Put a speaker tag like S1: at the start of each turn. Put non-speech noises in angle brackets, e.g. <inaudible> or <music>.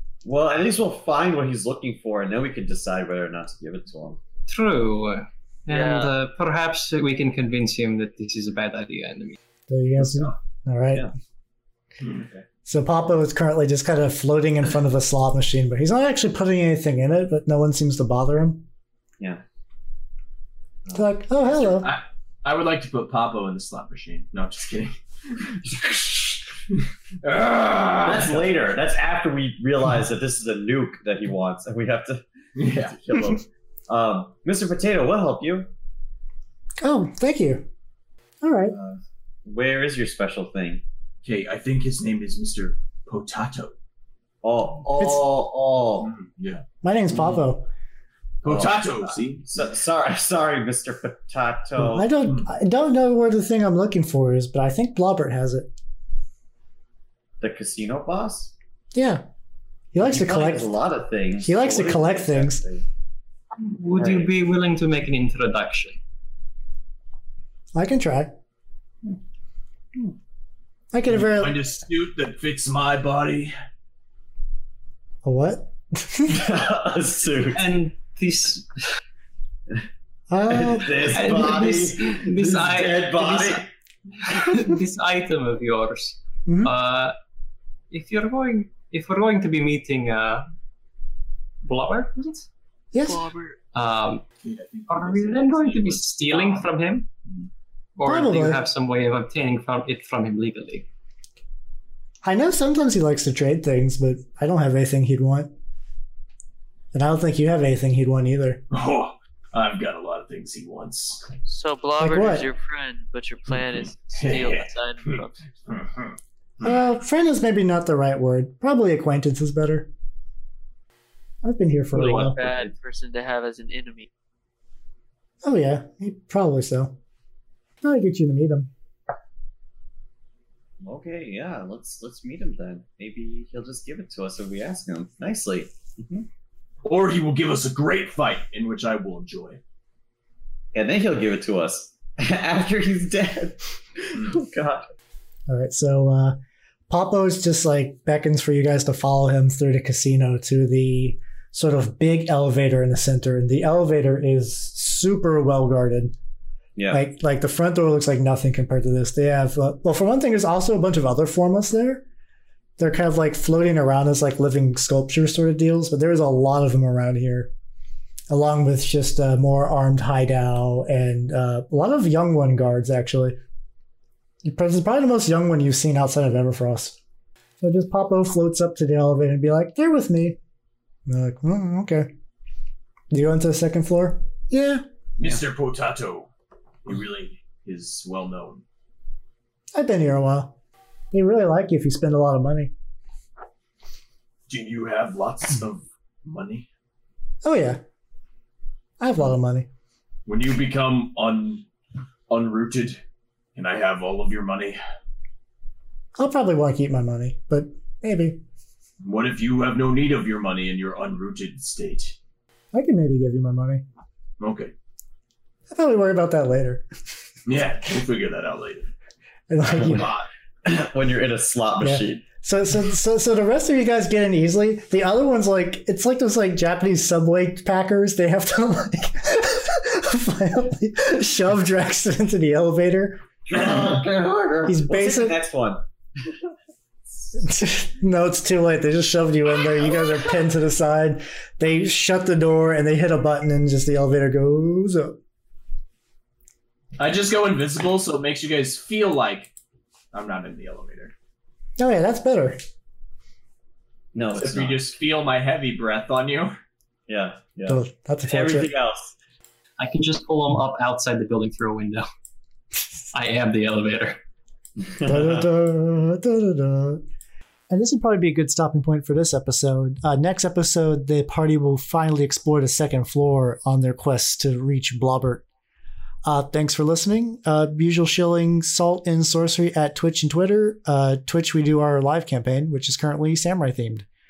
S1: Well, at least we'll find what he's looking for, and then we can decide whether or not to give it to him.
S2: True. And
S3: Yeah.
S2: uh, perhaps we can convince him that this is a bad idea. In the meantime.
S4: There you guys
S1: Yeah.
S4: All right.
S1: Yeah.
S4: So Papa is currently just kind of floating in front of a slot machine, but he's not actually putting anything in it, but no one seems to bother him.
S1: Yeah.
S4: It's like, oh, hello.
S5: I, I would like to put Popo in the slot machine. No, just kidding.
S1: That's later. That's after we realize that this is a nuke that he wants, and we have to,
S5: <laughs>
S1: <laughs>
S5: Yeah.
S1: to kill him. um, Mr. Potato, we'll help you.
S4: Oh, thank you. All right.
S1: Uh, where is your special thing?
S5: Okay, I think his name is Mr. Potato.
S1: Oh, oh,
S4: It's-
S1: oh.
S5: Mm, yeah.
S4: My name's Pavo.
S5: Potato, Oh, see?
S1: So, sorry, <laughs> sorry, Mr. Potato.
S4: I
S5: hmm.
S4: don't, I don't know where the thing I'm looking for is, but I think Blobbert has it.
S1: the casino boss.
S4: Yeah, he likes to
S1: probably
S4: collect.
S1: has a lot of things.
S4: he likes to
S1: What is
S4: collect
S1: it
S4: things.
S1: exactly?
S2: Would you be willing to make an introduction?
S4: I can try. I get a very
S5: Find a suit that fits my body.
S4: a what?
S1: <laughs> a suit.
S2: And this,
S4: Uh,
S1: this
S2: and
S1: body.
S2: this, this,
S1: this
S2: i-
S1: dead body.
S2: this- this item of yours.
S4: Mhm.
S2: Uh, if you're going, if we're going to be meeting, uh, Blubber, is it?
S4: yes,
S3: Blobber.
S2: Um,
S5: Yeah, I think
S2: are
S5: that's
S2: we
S5: it.
S2: then going to be stealing from him? Or do you
S4: Probably.
S2: have some way of obtaining from it from him legally?
S4: I know. Sometimes he likes to trade things, but I don't have anything he'd want, and I don't think you have anything he'd want either.
S5: Oh, I've got a lot of things he wants. <laughs>
S3: So Blobber
S4: what?
S3: is your friend, but your plan is to steal
S4: <laughs>
S3: the sign from him.
S4: Uh, friend is maybe not the right word. Probably acquaintance is better. I've been here for a
S2: Really?
S4: while.
S3: Bad person to have as an enemy.
S4: Oh yeah, probably so. Probably get you to meet him.
S1: Okay, yeah, let's let's meet him then. Maybe he'll just give it to us if we ask him nicely.
S5: Or he will give us a great fight in which I will enjoy.
S1: And then he'll give it to us <laughs> after he's dead. oh god.
S4: All right, so uh, Popo's just like beckons for you guys to follow him through the casino to the sort of big elevator in the center, and the elevator is super well guarded.
S1: Yeah.
S4: Like, like the front door looks like nothing compared to this. They have, uh, well, for one thing, there's also a bunch of other formless there. They're kind of like floating around as like living sculpture sort of deals, but there is a lot of them around here, along with just uh, more armed Hideow and uh, a lot of young one guards actually. It's probably the most young one you've seen outside of Everfrost. So just Popo floats up to the elevator and be like, "They're with me." And they're like, "Mm, "Okay." Do you go into the second floor? Yeah,
S5: Mr. Potato. He really is well known.
S4: I've been here a while. They really like you if you spend a lot of money.
S5: Do you have lots of money?
S4: Oh yeah, I have a lot of money.
S5: When you become un unrooted, and I have all of your money,
S4: I'll probably want to keep my money, but maybe
S5: what if you have no need of your money in your unrooted state?
S4: I can maybe give you my money.
S5: Okay.
S4: I probably worry about that later. <laughs>
S5: Yeah, we'll figure that out later.
S4: And like, you-
S1: <laughs> when you're in a slot
S4: Yeah.
S1: <laughs> machine.
S4: So, so, so, so the rest of you guys get in easily. The other ones, like, it's like those like Japanese subway packers. They have to <laughs> like violently shove Draxton <laughs> into the elevator. He's
S1: He's
S4: basic-
S1: next one.
S4: <laughs> no, it's too late. They just shoved you in there. You guys are pinned to the side. They shut the door and they hit a button, and just the elevator goes up.
S5: I just go invisible, so it makes you guys feel like I'm not in the elevator.
S4: Oh yeah, that's better.
S1: No, it's
S5: If you
S1: not.
S5: just feel my heavy breath on you.
S1: Yeah, yeah.
S4: So that's a
S1: Everything
S4: portrait.
S1: else.
S2: I can just pull them up outside the building through a window. <laughs> I am the elevator.
S4: <laughs> Da-da-da, da-da-da. And this would probably be a good stopping point for this episode. Uh, next episode, the party will finally explore the second floor on their quest to reach Blobbert. Uh, thanks for listening. Uh, usual shilling salt and sorcery at Twitch and Twitter. Uh, Twitch, we do our live campaign, which is currently samurai themed.